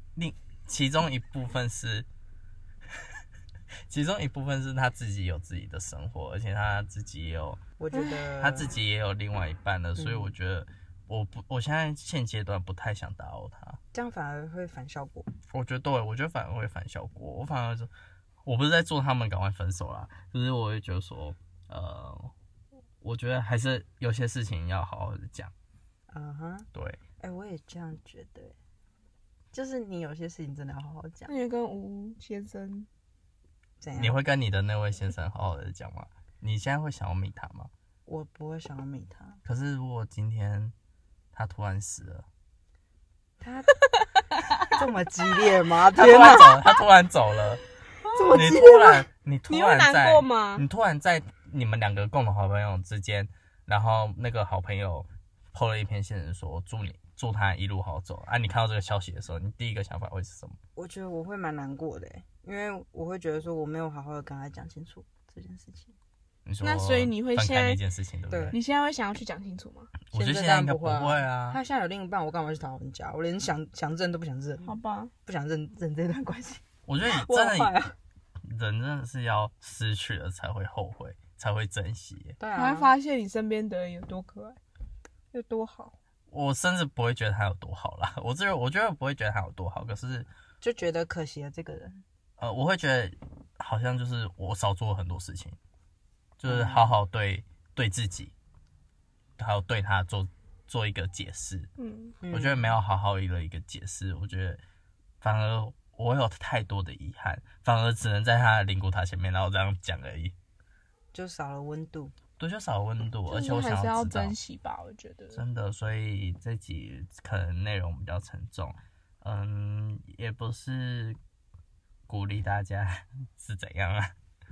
另其中一部分是， 其中一部分是他自己有自己的生活，而且他自己也有我觉得他自己也有另外一半了，所以我觉得我不，我现在现阶段不太想打扰他。这样反而会反效果。我觉得对，我觉得反而会反效果。我反而是，我不是在做他们赶快分手啦，就是我会觉得说，呃，我觉得还是有些事情要好好的讲。嗯哼，对，哎，我也这样觉得，欸就是你有些事情真的要好好讲那。你跟吴先生，怎样？你会跟你的那位先生好好的讲吗？你现在会想要密他吗？我不会想要迷他，可是如果今天他突然死了，他 这么激烈 吗？他天突然哪，走了，他突然走了，这么你激突烈吗？然你突你会然难在过吗？你突然在你们两个共同好朋友之间，然后那个好朋友 PO 了一篇现实说祝你祝他一路好走啊！你看到这个消息的时候，你第一个想法会是什么？我觉得我会蛮难过的欸，因为我会觉得说我没有好好的跟他讲清楚这件事情。你说那所以你会分现开在那件事情，对不对？你现在会想要去讲清楚吗？我觉得现现在在应该当然不会啊会啊。他现在有另一半，我干嘛去讨人家？我连想想认都不想嗯认，好吧，不想认认这段关系。我觉得你我 真好坏的啊！人真的是要失去了才会后悔，才会珍惜耶。对才啊会，发现你身边的人有多可爱，有多好。我甚至不会觉得他有多好啦，我这我觉得不会觉得他有多好，可是就觉得可惜了这个人。呃，我会觉得好像就是我少做了很多事情，就是嗯好好对对自己，还有对他做做一个解释。嗯，我觉得没有好好的一个解释，我觉得反而我有太多的遗憾，反而只能在他的灵骨塔前面，然后这样讲而已。就少了温度。对，就少了温度，而且就我是还想是要知道珍，惜吧，我觉得。真的，所以这集可能内容比较沉重，嗯，也不是鼓励大家 是怎样啊。